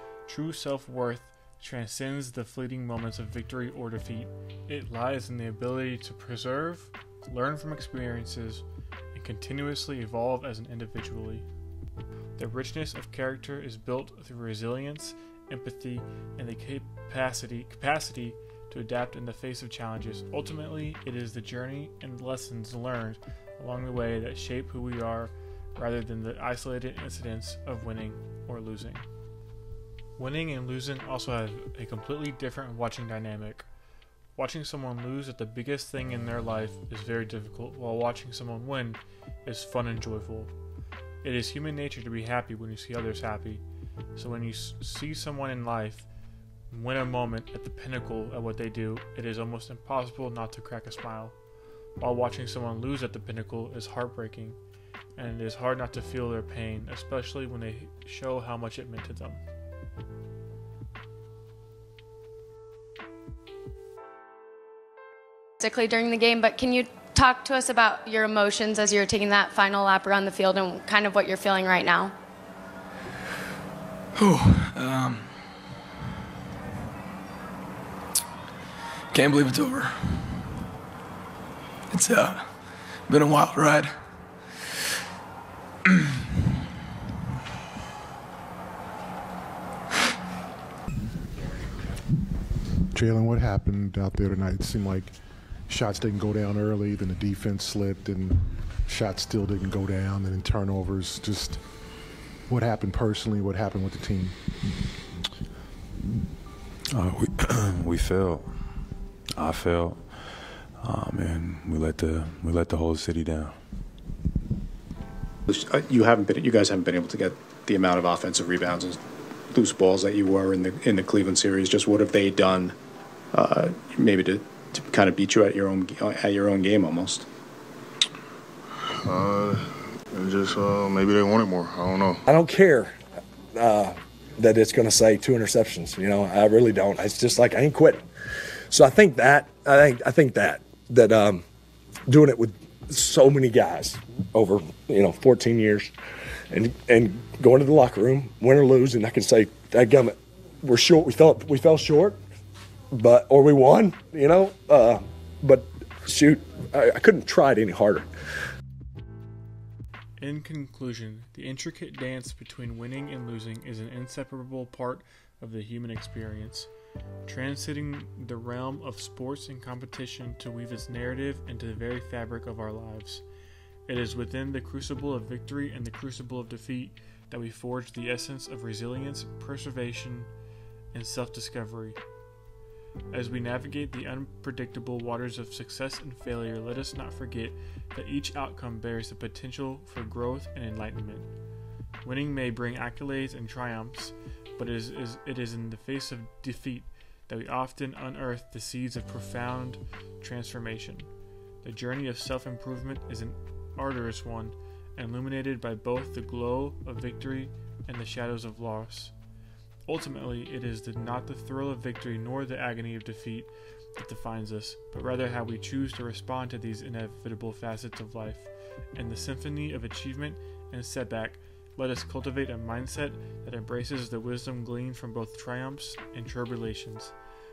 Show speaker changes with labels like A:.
A: True self worth transcends the fleeting moments of victory or defeat. It lies in the ability to preserve, learn from experiences, and continuously evolve as an individually. The richness of character is built through resilience, empathy, and the capacity capacity to adapt in the face of challenges. Ultimately, it is the journey and lessons learned along the way that shape who we are rather than the isolated incidents of winning or losing. Winning and losing also have a completely different watching dynamic. Watching someone lose at the biggest thing in their life is very difficult, while watching someone win is fun and joyful. It is human nature to be happy when you see others happy. So when you see someone in life win a moment at the pinnacle of what they do, it is almost impossible not to crack a smile. While watching someone lose at the pinnacle is heartbreaking, and it is hard not to feel their pain, especially when they show how much it meant to them.
B: during the game, but can you talk to us about your emotions as you're taking that final lap around the field and kind of what you're feeling right now?
C: Oh, um, can't believe it's over. It's uh, been a wild ride.
D: Jalen, what happened out there tonight? It seemed like shots didn't go down early, then the defense slipped, and shots still didn't go down, and then turnovers. Just what happened personally? What happened with the team?
E: Uh, we we failed. I failed, um, and we let the we let the whole city down.
F: You haven't been. You guys haven't been able to get the amount of offensive rebounds and loose balls that you were in the in the Cleveland series. Just what have they done, uh, maybe to to kind of beat you at your own at your own game almost?
G: Uh, just uh, maybe they wanted more. I don't know.
H: I don't care uh, that it's going to say two interceptions. You know, I really don't. It's just like I ain't quitting. So I think that I think I think that that um, doing it with so many guys over you know 14 years, and and going to the locker room, win or lose, and I can say, that gummit, we're short. We felt we fell short but or we won, you know. Uh, but shoot, I, I couldn't try it any harder.
A: In conclusion, the intricate dance between winning and losing is an inseparable part of the human experience, transcending the realm of sports and competition to weave its narrative into the very fabric of our lives. It is within the crucible of victory and the crucible of defeat that we forge the essence of resilience, preservation, and self discovery. As we navigate the unpredictable waters of success and failure, let us not forget that each outcome bears the potential for growth and enlightenment. Winning may bring accolades and triumphs, but it is, is, it is in the face of defeat that we often unearth the seeds of profound transformation. The journey of self improvement is an arduous one, illuminated by both the glow of victory and the shadows of loss. Ultimately, it is the, not the thrill of victory nor the agony of defeat that defines us, but rather how we choose to respond to these inevitable facets of life. And the symphony of achievement and setback, let us cultivate a mindset that embraces the wisdom gleaned from both triumphs and tribulations.